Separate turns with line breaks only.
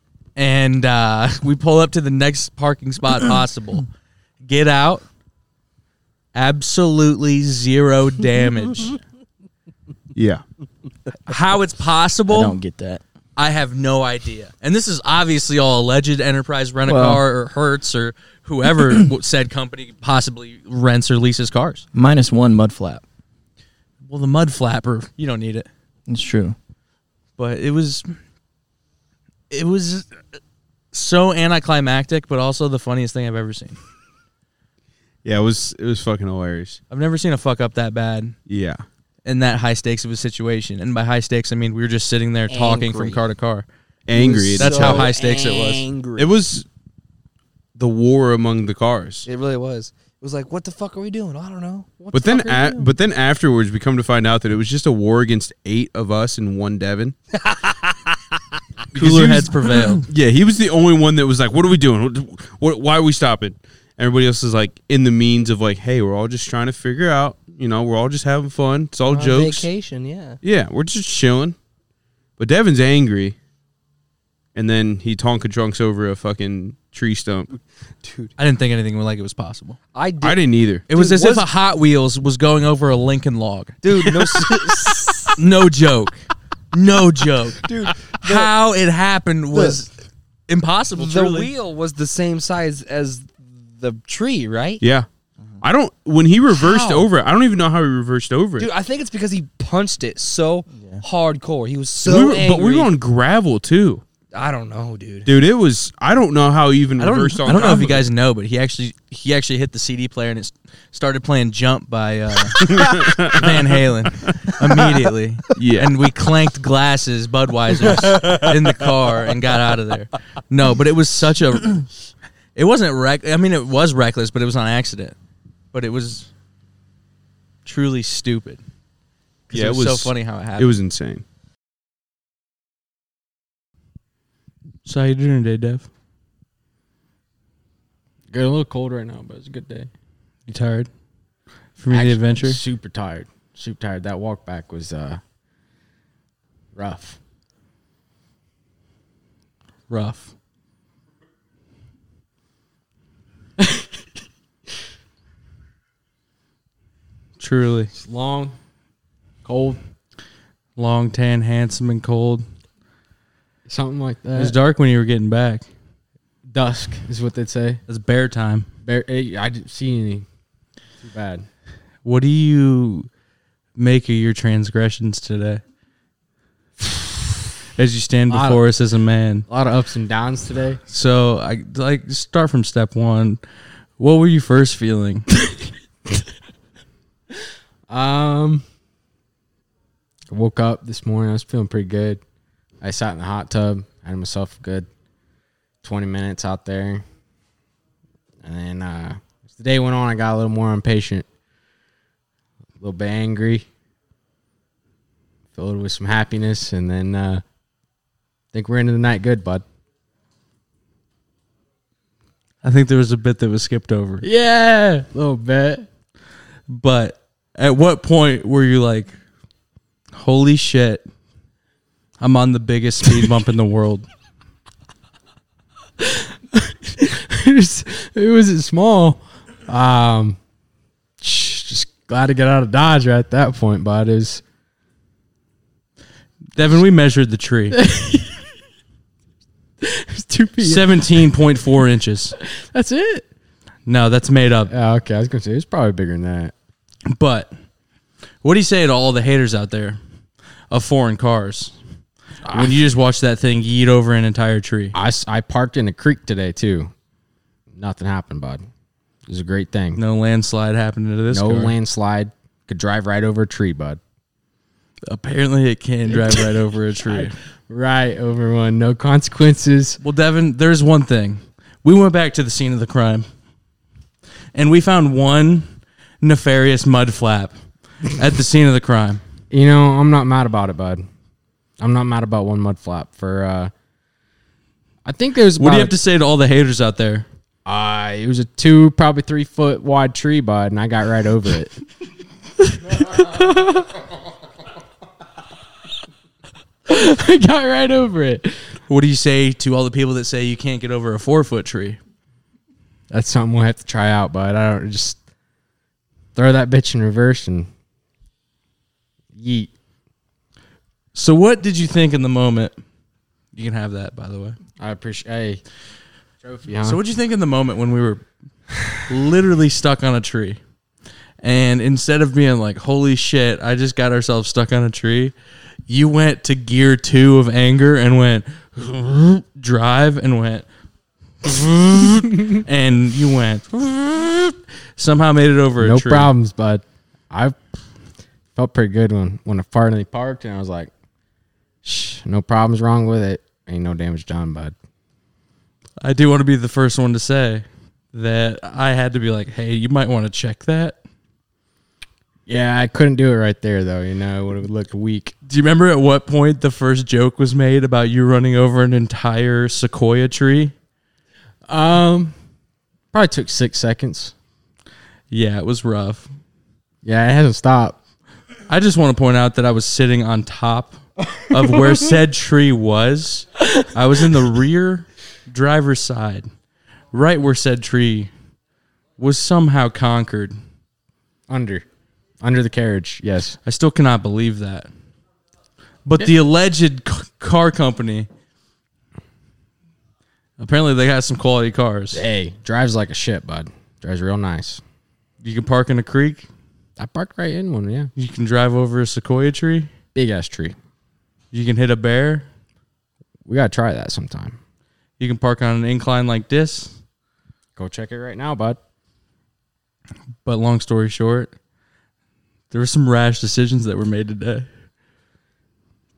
And uh, we pull up to the next parking spot possible, get out, absolutely zero damage.
Yeah,
How it's
I
possible?
don't get that.
I have no idea. And this is obviously all alleged Enterprise Rent a
Well-
Car or Hertz or whoever w- said company possibly rents or leases cars.
Minus one mud flap.
Well, the mud flapper, you don't need it.
It's true.
But it was, it was so anticlimactic, but also the funniest thing I've ever seen.
yeah, it was it was fucking hilarious.
I've never seen a fuck up that bad
Yeah,
in that high stakes of a situation. And by high stakes, I mean we were just sitting there talking
Angry.
from car to car.
angry.
That's
That's
how high stakes it was.
Angry.
it was. The war among the cars.
It really was. It was like, what the fuck are we doing? I don't know. What
But
the
then,
fuck are we
a-
doing?
but then afterwards, we come to find out that it was just a war against eight of us and one Devin.
Cooler
he was-
heads prevailed.
Yeah, he was the only one that was like, "What are we doing? What, what, why are we stopping?" Everybody else is like in the means of like, "Hey, we're all just trying to figure out. You know, we're all just having fun. It's all
On
jokes.
vacation, yeah.
Yeah, we're just chilling." But Devin's angry, and then he Tonka drunks over a fucking tree stump.
Dude,
I didn't think anything like it was possible.
I did.
I didn't either.
It was
Dude,
as
was-
if a Hot Wheels was going over a Lincoln log.
dude, no, s-
No joke. No joke.
dude.
How it happened was impossible.
The
truly.
wheel was the same size as the tree, right?
Yeah,
Mm-hmm.
I don't. When he reversed
How?
over, it, I don't even know how he reversed over. it.
Dude, I think it's because he punched it so hardcore. He was so
We were-
angry.
but we were on gravel too,
I don't know, dude.
dude. It was. I don't know how he even
I don't,
reversed on.
I don't know
top
if you
of it.
guys know, but he actually he actually hit the CD player and it s- started playing "Jump" by uh, Van Halen immediately.
Yeah.
and we clanked glasses, Budweisers, in the car and got out of there. No, but it was such a. It wasn't reck. I mean, it was reckless, but it was on accident. But it was truly stupid. 'Cause
Yeah,
it
it
was,
was-
so funny how it happened.
It was insane.
So how you doing today, Dev?
Got a little cold right now, but it's a good day.
You tired? From the
Actually,
adventure?
Super tired. Super tired. That walk back was uh
Rough.
Rough. Truly.
It's long, cold,
Long, tan, handsome, and cold.
something like
It was
that.
dark when you were getting back.
Dusk is what they'd say.
It's bear time.
Bear, eh, I didn't see any. Too bad.
What do you make of your transgressions today? As you stand
I-
before us as a man.
A lot of ups and downs today.
So I like start from step one. What were you first feeling?
Um, I woke up this morning. I was feeling pretty good. I sat in the hot tub. Had myself a good twenty minutes out there, and then uh, as the day went on, I got a little more impatient, a little bit angry, filled with some happiness, and then uh, I think we're into the night good, bud.
I think there was a bit that was skipped over.
Yeah, a little bit.
But at what point were you like, holy shit, I'm on the biggest speed bump in the world?
it was it wasn't small. Um, just glad to get out of Dodge right at that point, but it was
Devin, we measured the tree
it was two feet.
17.4 inches.
That's it.
No, that's made up.
Yeah, okay, I was gonna say it's probably bigger than that.
But what do you say to all the haters out there of foreign cars when you just watch that thing yeet over an entire tree?
I, s- I parked in a creek today too. Nothing happened, bud. It was a great thing.
No landslide happening to this
No
car.
landslide. Could drive right over a tree, bud.
Apparently, it can drive right over a tree.
Right over one. No consequences.
Well, Devin, there's one thing. We went back to the scene of the crime, and we found one nefarious mud flap at the scene of the crime.
You know, I'm not mad about it, bud. I'm not mad about one mud flap for. uh I think there's.
What do
about
you
a-
have to say to all the haters out there?
Uh, it was a two, probably three foot wide tree, bud, and I got right over it. I got right over it.
What do you say to all the people that say you can't get over a four foot tree?
That's something we'll have to try out, bud. I don't just throw that bitch in reverse and yeet.
So, what did you think in the moment? You can have that, by the way.
I appreciate. Hey, trophy, huh?
So, what did you think in the moment when we were literally stuck on a tree? And instead of being like, holy shit, I just got ourselves stuck on a tree, you went to gear two of anger and went drive and went and you went somehow made it over a
no
tree.
problems, bud. I felt pretty good when when I finally parked, and I was like, "Shh, no problems wrong with it. Ain't no damage done, bud."
I do want to be the first one to say that I had to be like, hey, you might want to check that.
Yeah, I couldn't do it right there though. You know, it would have looked weak.
Do you remember at what point the first joke was made about you running over an entire sequoia tree?
Um, probably took six seconds.
Yeah, it was rough.
Yeah, it hasn't stopped.
I just want to point out that I was sitting on top of where said tree was. I was in the rear driver's side, right where said tree was somehow conquered.
Under, under the carriage. Yes.
I still cannot believe that. But the alleged c- car company apparently they got some quality cars.
Hey, drives like a shit, bud. Drives real nice.
You can park in a creek,
I parked right in one. Yeah,
you can drive over a sequoia tree,
big ass tree.
you can hit a bear,
We gotta try that sometime.
you can park on an incline like this.
Go check it right now, bud.
But long story short, there were some rash decisions that were made today.